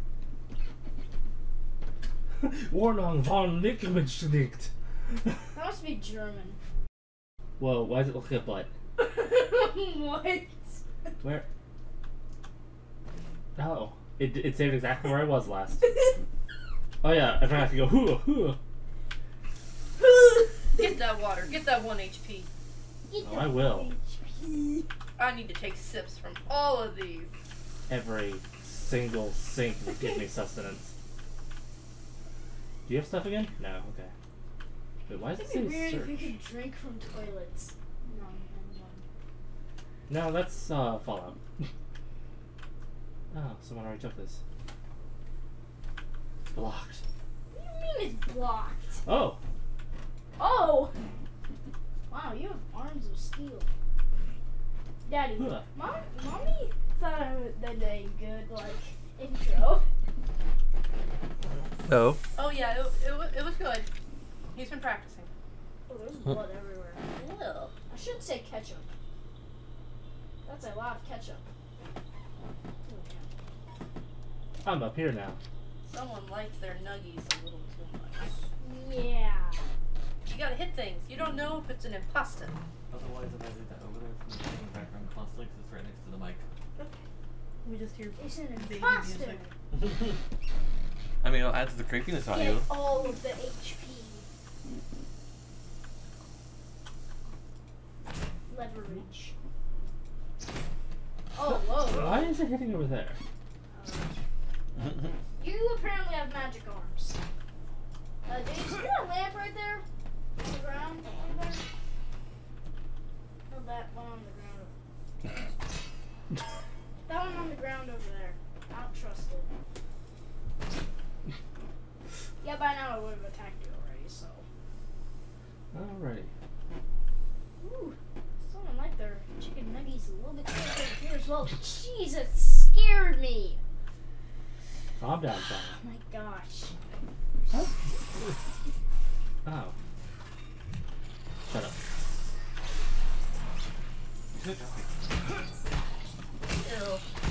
Warnung von Lickwitzschlicht. That must be German. Whoa, why does it look like blood? what? Where? Oh, it, it saved exactly where I was last. Oh yeah, I forgot to have to go. Hoo, hoo. Get that water. Get that one HP. Oh, I will. I need to take sips from all of these. Every single sink will give me sustenance. Do you have stuff again? No. Okay. Wait, why is it It'd be weird if you search? could drink from toilets. No, no, No, that's uh, Fallout. oh, someone already took this. It's blocked. What do you mean it's blocked? Oh, Oh! Wow, you have arms of steel. Daddy, Huh. mom, mommy thought I was- did a good like intro. oh. Oh yeah, it, it, wa- it was good. He's been practicing. Oh, there's blood everywhere. Ew. I should say ketchup. That's a lot of ketchup. Oh, yeah. I'm up here now. Someone likes their nuggies a little too much. Yeah. You gotta hit things. You don't know if it's an imposter. Otherwise, if I leave that over there from the in the background constantly, 'cause it's right next to the mic. We just hear It's an imposter. I mean, it'll add to the creepiness on Get you. all of the HP. Leverage. Oh, whoa. Why is it hitting over there? Uh, you apparently have magic arms. Uh, do you see that lamp right there? On the ground? Over there? Oh, that one on the ground. That one on the ground over there. I don't trust it. Yeah, by now I would have attacked you already, so. Alrighty. Ooh, someone like their chicken nuggies a little bit closer here as well. Jeez, it scared me. Calm down, Oh my gosh. Oh. Shut up. Ew.